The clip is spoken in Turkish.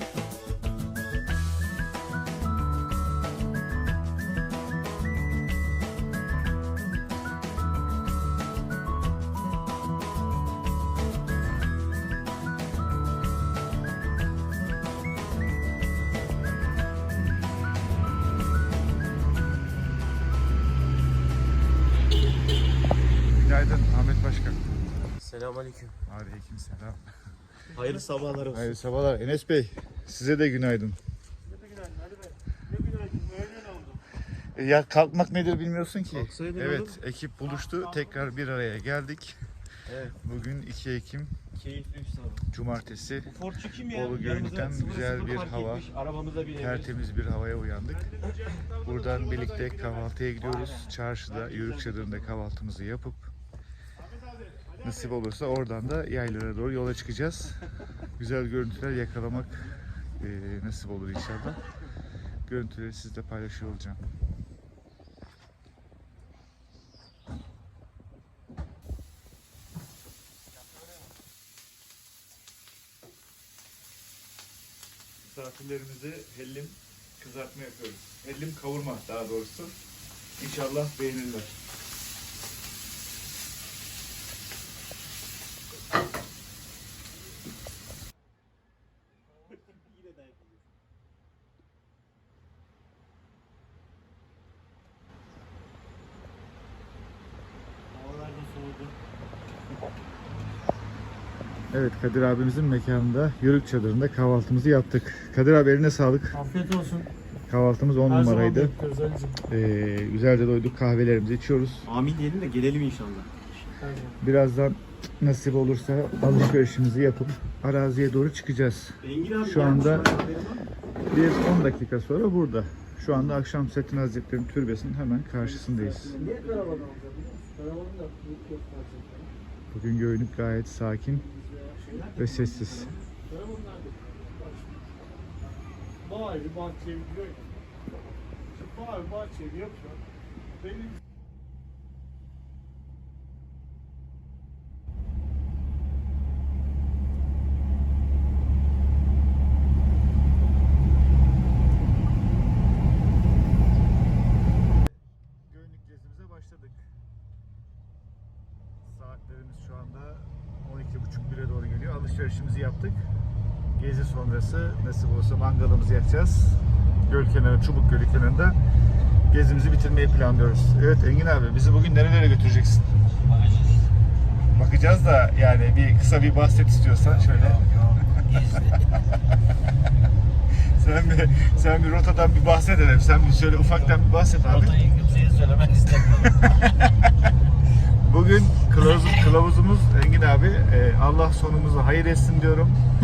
Selamünaleyküm. Aleyküm selam. Hayırlı sabahlar olsun. Hayırlı sabahlar. Enes Bey size de günaydın. E, Ya kalkmak nedir bilmiyorsun ki. Kalksaydın evet oğlum. ekip buluştu. Tekrar bir araya geldik. Evet. Bugün 2 Ekim Keyifli bir sabah. Cumartesi. Bu Fordçu kim ya? Bolu Yanımıza Gölü'nden güzel bir park hava. etmiş, Arabamıza binebiliriz. Tertemiz bir havaya uyandık. Buradan birlikte kahvaltıya gidiyoruz. Çarşıda, yörük çadırında kahvaltımızı yapıp nasip olursa oradan da yaylara doğru yola çıkacağız. Güzel görüntüler yakalamak e, nasip olur inşallah. Görüntüleri sizle paylaşıyor olacağım. Misafirlerimize hellim kızartma yapıyoruz. Hellim kavurma daha doğrusu. İnşallah beğenirler. Evet Kadir abimizin mekanında Yörük çadırında kahvaltımızı yaptık. Kadir abi eline sağlık. Afiyet olsun. Kahvaltımız 10 Her zaman numaraydı. Ee, güzelce doyduk kahvelerimizi içiyoruz. Amin diyelim de gelelim inşallah. Birazdan nasip olursa alışverişimizi yapıp araziye doğru çıkacağız. Engin abi Şu anda-? Bir 10 dakika sonra burada. Şu anda Akşam Setin Hazretleri'nin türbesinin hemen karşısındayız. Bugün Göynük gayet sakin ve sessiz. Karavan nerede? Bak şimdi. Bağ evi bahçe evi diyor ya. Şimdi bağ evi bahçe evi yapıyor. Benim Göynük gezimize başladık. Saatlerimiz şu anda 12.30 1'e doğru geliyor. Alışverişimizi yaptık. Gezi sonrası nasip olsa mangalımızı yakacağız. Göl kenarı, Çubuk Gölü kenarında gezimizi bitirmeyi planlıyoruz. Evet Engin abi bizi bugün nerelere götüreceksin? Bakacağız da yani bir kısa bir bahset istiyorsan şöyle. sen bir sen bir rotadan bir bahsedelim. Sen bir şöyle ufaktan bir bahset abi. Rotayı kimseye söylemek istemiyorum. Bugün kılavuz, kılavuzumuz Engin abi. Ee, Allah sonumuzu hayır etsin diyorum.